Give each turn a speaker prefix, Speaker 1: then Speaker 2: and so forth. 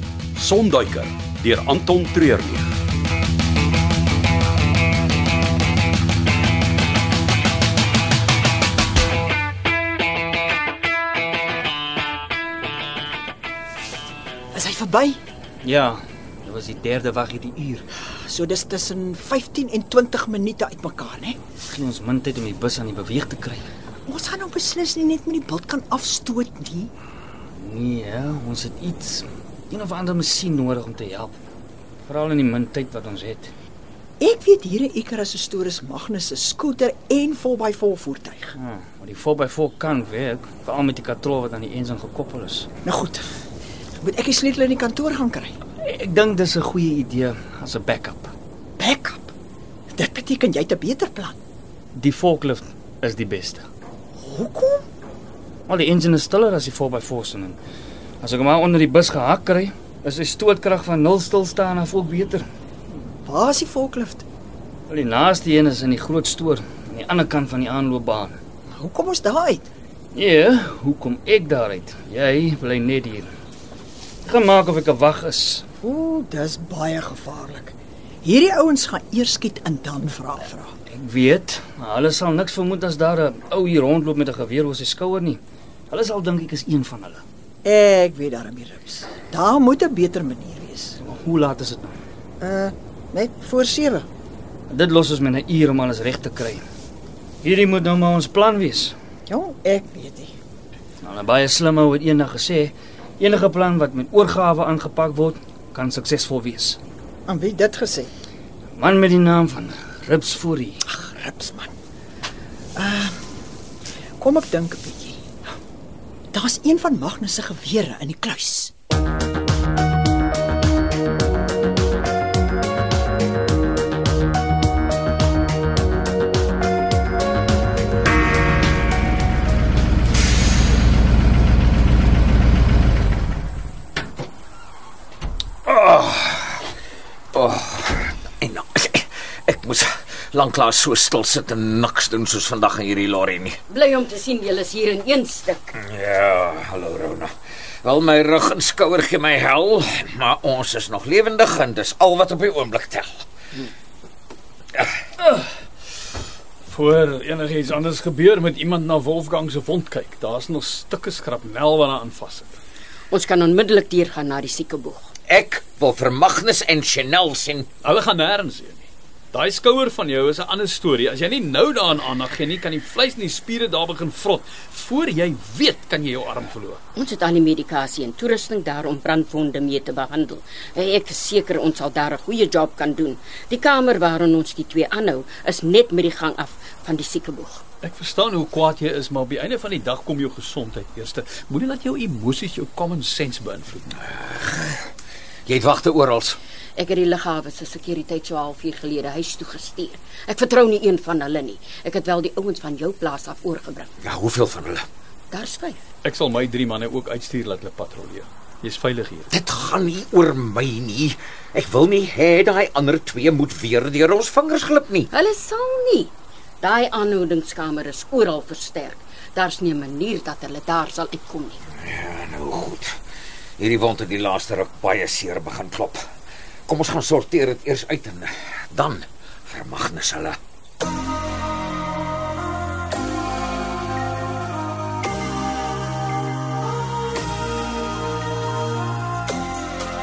Speaker 1: Sonduiker deur Anton Treurnig.
Speaker 2: Is hy verby?
Speaker 3: Ja, dit was die derde wag hierdie uur.
Speaker 2: So dis tussen 15 en 20 minute uitmekaar, né?
Speaker 3: Gee ons min tyd om die bus aan die beweeg te kry.
Speaker 2: Ons gaan nou beslis nie net met die bult kan afstoot nie.
Speaker 3: Nee, hè, ons het iets een of ander masjien nodig om te help. Veral in die min tyd wat ons het.
Speaker 2: Ek weet hier 'n Icarus se Storus Magnus se skooter en 4x4 voertuig.
Speaker 3: Ah, maar die 4x4 kan werk, veral met die katrol wat aan die enjin gekoppel is.
Speaker 2: Nou goed. Moet ek die sleutel in die kantoor gaan kry?
Speaker 3: Ek dink dis 'n goeie idee as 'n backup.
Speaker 2: Backup. Dit beteken jy het 'n beter plan.
Speaker 3: Die forklift is die beste.
Speaker 2: Hoekom?
Speaker 3: Al die enjin is stiller as die 4x4 se en as ek hom maar onder die bus gehak kry, is die stootkrag van nul stil staan en voel beter.
Speaker 2: Waar is die volklift?
Speaker 3: Al die naaste een is in die groot stoor aan die ander kant van die aanloopbaan.
Speaker 2: Hoekom ons daar uit?
Speaker 3: Nee, hoekom ek daar uit? Jy bly net hier. Gaan maak of ek 'n wag is.
Speaker 2: Ooh, dis baie gevaarlik. Hierdie ouens gaan eers skiet en dan vra vra.
Speaker 3: Ek weet, maar hulle sal niks vermoed as daar 'n ou hier rondloop met 'n geweer oor sy skouer nie. Hulle sal dink ek is een van hulle.
Speaker 2: Ek weet daarom nie rips. Daar moet 'n beter manier wees.
Speaker 3: Maar hoe laat is dit nou?
Speaker 2: Uh, net voor 7.
Speaker 3: Dit los ons met 'n uur om alles reg te kry. Hierdie moet nou maar ons plan wees.
Speaker 2: Ja, ek weet nie.
Speaker 3: Nou, 'n baie slimme ou het eendag gesê, enige plan wat met oorgawe aangepak word, kan suksesvol wees.
Speaker 2: Aan wie dit gesê?
Speaker 3: Man met die naam van Rips Fourie.
Speaker 2: Ag, rips man. Uh, kom ek dink 'n bietjie. Daar's een van Magnus se gewere in die kluis.
Speaker 4: En nou, ek, ek moes lanklaas so stil sit en niks doen soos vandag in hierdie lorry nie.
Speaker 5: Bly om te sien julle is hier in een stuk.
Speaker 4: Ja, hallo Rona. Wel my rug en skouer gee my hel, maar ons is nog lewendig en dis al wat op die oomblik tel.
Speaker 6: Voor enigiets anders gebeur met iemand na Wolfgang se wond kyk. Daar's nog stukke skrapnel wat daaraan vassit.
Speaker 5: Ons kan onmiddellik deurgaan na die siekeboeg.
Speaker 4: Ek wil vir Magnus en Chanel sien.
Speaker 6: Hulle gaan nêrens heen nie. Daai skouer van jou is 'n ander storie. As jy nie nou daaraan aandag gee nie, kan die vleis en die spiere daar begin vrot. Voor jy weet, kan jy jou arm verloor.
Speaker 5: Ons het al die medikasie en toerusting daar om brandwonde mee te behandel. En Ek is seker ons sal daar 'n goeie job kan doen. Die kamer waarin ons die twee aanhou, is net met die gang af van die siekeboeg.
Speaker 6: Ek verstaan hoe kwaad jy is, maar op die einde van die dag kom jou gesondheid eerste. Moenie laat jou emosies jou common sense beïnvloed nie.
Speaker 4: Jy het wagte oral.
Speaker 5: Ek het die lughawe se sekuriteit so halfuur gelede huis toe gestuur. Ek vertrou nie een van hulle nie. Ek het wel die ouens van jou plaas af oorgebring.
Speaker 4: Ja, hoeveel van hulle?
Speaker 5: Daar skuif.
Speaker 6: Ek sal my drie manne ook uitstuur dat hulle patrolleer. Jy's veilig hier.
Speaker 4: Dit gaan nie oor my nie. Ek wil nie hê daai ander twee moet weer deur ons vingers glip nie.
Speaker 5: Hulle sal nie. Daai aanhoudingskamer is oral versterk. Daar's nie 'n manier dat hulle daar sal uitkom nie.
Speaker 4: Ja, nou goed. Hierdie wond het die laaste ruk baie seer begin klop. Kom ons gaan sorteer dit eers uit en eh, dan vermagnes hulle.